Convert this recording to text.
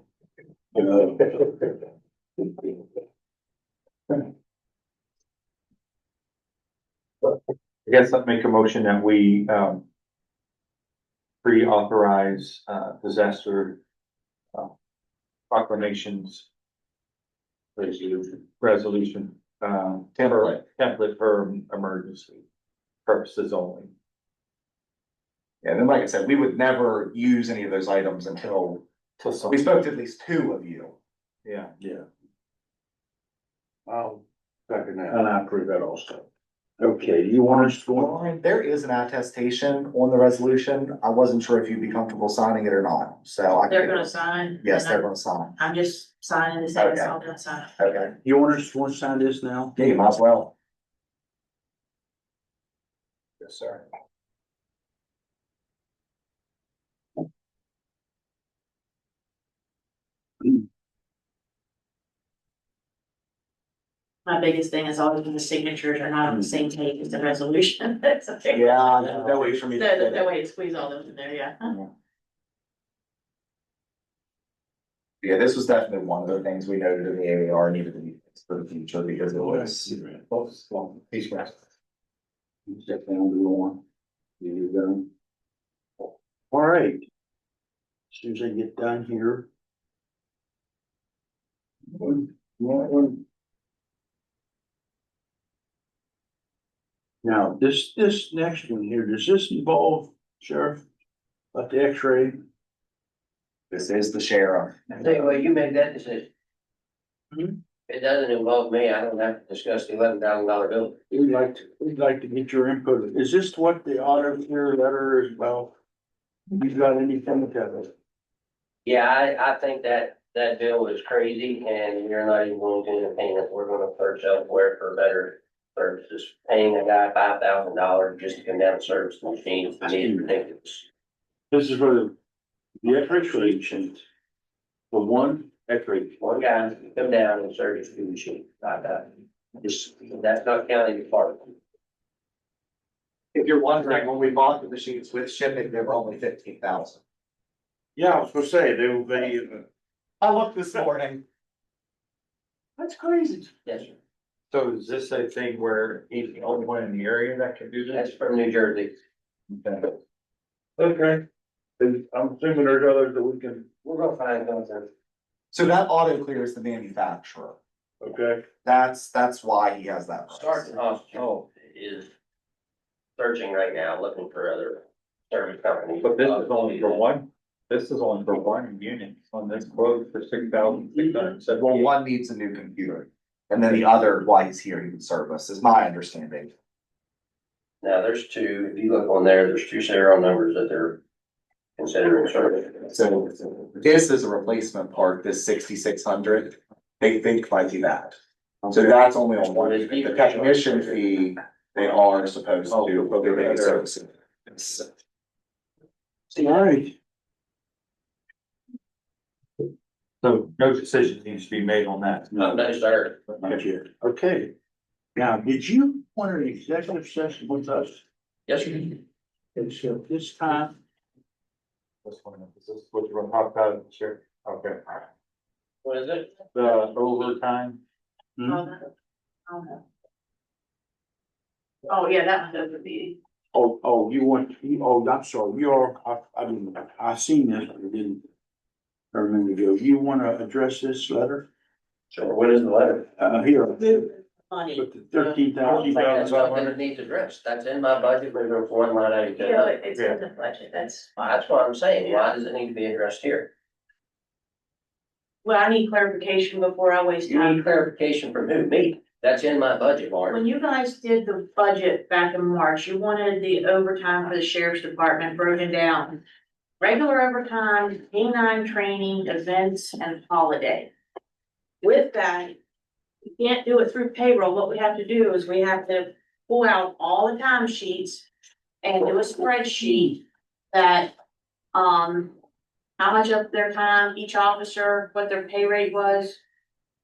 I guess I'd make a motion that we, um, pre-authorize, uh, disaster uh, proclamations Resolution. resolution, um, template, template for emergency purposes only. And then, like I said, we would never use any of those items until, Till some- we spoke to at least two of you. Yeah, Yeah. I'll second that. And I approve that also. Okay, you want us to go on? Lauren, there is an attestation on the resolution. I wasn't sure if you'd be comfortable signing it or not, so. I They're gonna sign. Yes, and they're gonna sign. I'm I'm just signing this, Okay. that's all gonna sign. Okay. You want us to go and sign this now? Yeah, you might as well. yes, sir. My biggest thing is all of the signatures are not on the same page as the resolution. That's okay. Yeah, there's no way for So me to. that fit that it. way to squeeze all those in there, yeah. Mm-hmm. Yeah, this was definitely one of the things we noted in the AAR needed to be fixed for the future because it was. These guys. Step down to the one. You done? All right. As Soon as I get done here. One, one, one. Now, this, this next one here, does this involve sheriff? About the x-ray? This is the sheriff. Say, well, you make that decision. Mhm. It doesn't involve me, I don't have to discuss the eleven thousand dollar bill. We'd like to, we'd like to get your input. Is this what the auditor letter is about? You've got anything with that? Yeah, I, I think that, that bill is crazy and you're not even going to entertain it, we're gonna search elsewhere for better services. Paying a guy five thousand dollars just to come down and service the machine, I mean, it's ridiculous. This is for the, the x-ray machine. The one x-ray. One guy to come down and service the machine, like that. Just, that's not counting the part. If you're wondering, when we bought the machines with shipping, they were only fifteen thousand. Yeah, I was gonna say, they, they, I looked this morning. that's crazy. Yes, sir. So is this a thing where he's the only one in the area that can do That's this? from New Jersey. Okay. And I'm assuming there's others that we can, We're gonna find something. So that auto clears the manufacturer. okay, That's, that's why he has that. price. Sergeant Hospital is searching right now, looking for other service companies. But this is only for one, this is only for one unit on this quote for six thousand six hundred Well, seventy. one needs a new computer and then the other, why he's here, he would service, is my understanding. Now, there's two, if you look on there, there's two serial numbers that they're considering service. So this is a replacement part, this sixty-six hundred, they think might be that. So that's only on one, the technician fee, they are supposed to, but they're making services. all right. So no decision needs to be made on that. No, sir. Not yet, okay. Now, did you want an executive session with us? Yes, sir. And so this time, This one, is this what you want to talk about, sure, okay. What is it? The overtime, Hmm? All that. All that. Oh, yeah, that one's over the, oh, oh, you want, you- oh, I'm sorry, you're, I, I didn't, I seen this, but I didn't. I remember you, you wanna address this letter, Sure, what is the letter? uh, here, money. with the thirteen thousand. That's something that needs addressed. That's in my budget, but there's one line item. You know, it- it's in the budget, that's why. That's what I'm saying. Why does it need to be addressed here? Well, I need clarification before I waste You need time. clarification from who? Me? That's in my budget, Mark. When you guys did the budget back in March, you wanted the overtime for the sheriff's department broken down. Regular overtime, K nine training, events and holiday. With that, you can't do it through payroll. What we have to do is we have to pull out all the time sheets and do a spreadsheet that, um, how much of their time, each officer, what their pay rate was,